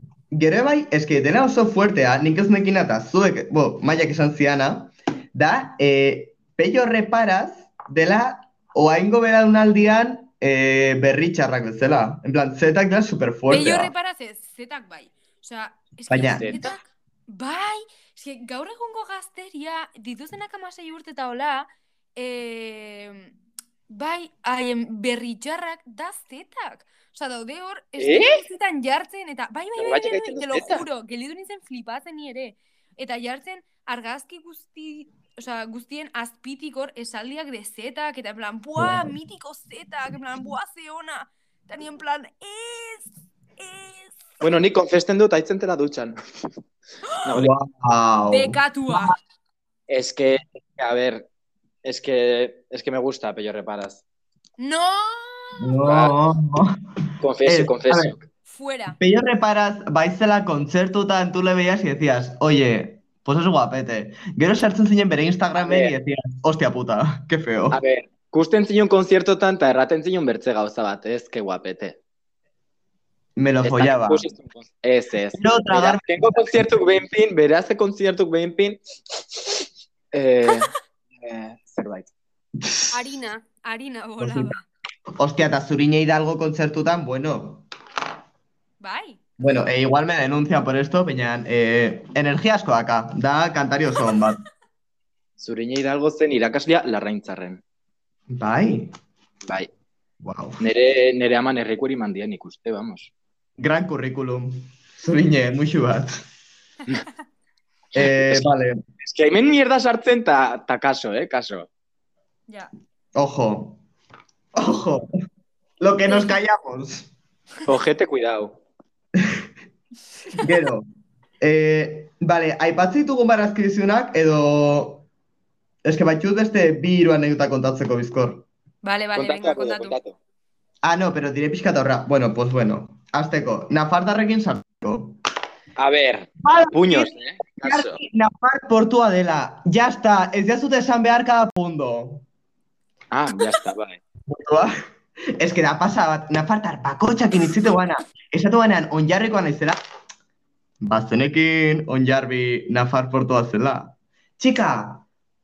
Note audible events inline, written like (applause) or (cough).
gero bai, eske dena oso fuertea, nik ez nekin eta zuek, bo, maiak esan ziana, da, eh, pello reparaz dela oaingo beraunaldian eh, berri txarrak bezala. En plan, zetak da super Bello fuertea. reparaz ez, zetak bai. Osea, eske Baina- zetak, bai, eske gaur egungo gazteria, dituztenak amasei urte eta hola, eh, bai, haien berritxarrak da zetak. Osea, daude hor, Eh? estetan jartzen, eta bai, bai, bai, bai, Zenbaitek bai, gaitzen du te lo zetak. juro, gelidu nintzen flipatzen ni ere. Eta jartzen argazki guzti, osea, guztien azpitik hor esaldiak de zetak, eta en plan, buah, mitiko zetak, en plan, buah, ze ona. Eta ni en plan, ez, ez. Bueno, nik konfesten dut aitzen dela dutxan. No, Wow. Bekatua. es que, a ver, es que, es que me gusta pello reparaz. No, No. Confieso, Eh, a confieso. ver. fuera. Pello reparaz, bai baizela kontzertutan tú le veías y decías, oye, pues es guapete. Gero sartzen zinen bere Instagramen y decías, hostia puta, qué feo. A ver, gusten zion konziertotan eta erraten zion bertze gauza bat, ez, que guapete. Me lo Ez, follaba. ikusi zuen konz- Ez, ez. Quiero Beraz, tragarme. Tengo konziertuk behinpin, beraz, ze konziertuk behinpin, eh, (laughs) eh, zerbait. Harina, harina Pues bolaba. Hostia, eta Zuriñe Hidalgo kontzertutan, bueno. Bai. Bueno, e igual me denuncia por esto, baina eh, energia asko daka, da kantari oso hon bat. Zurine Hidalgo zen irakaslea larraintzarren. Bai, Bai, wow. nere, nere aman errekueri mandien ikuste, vamos. Gran curriculum. Zuriñe, musu bat. eh, vale, Ez que hemen mierda sartzen ta, ta kaso, eh, kaso. Ja. Ojo. Ojo. Lo que nos callamos. Ojete, cuidao. Gero. Eh, vale, aipatzi ditugu barazki dizunak, edo... Eske batxut beste bi hiru anekdota kontatzeko bizkor. Vale, vale, venga, kontatu. Ah, no, pero dire pixkat horra. Bueno, pues bueno. Azteko, Nafartarrekin sartuko. A ver, puños, eh, kaso. Jarki, Nafar portua dela. Ya está, ez jazute esan behar cada pundo. Ah, jazta, bai. Ba, Ez que da pasa bat, nafartar bakotxak initzite guana. Esatu banan, onjarrikoa naizela. Bazenekin onjarbi nafar portua zela. Txika,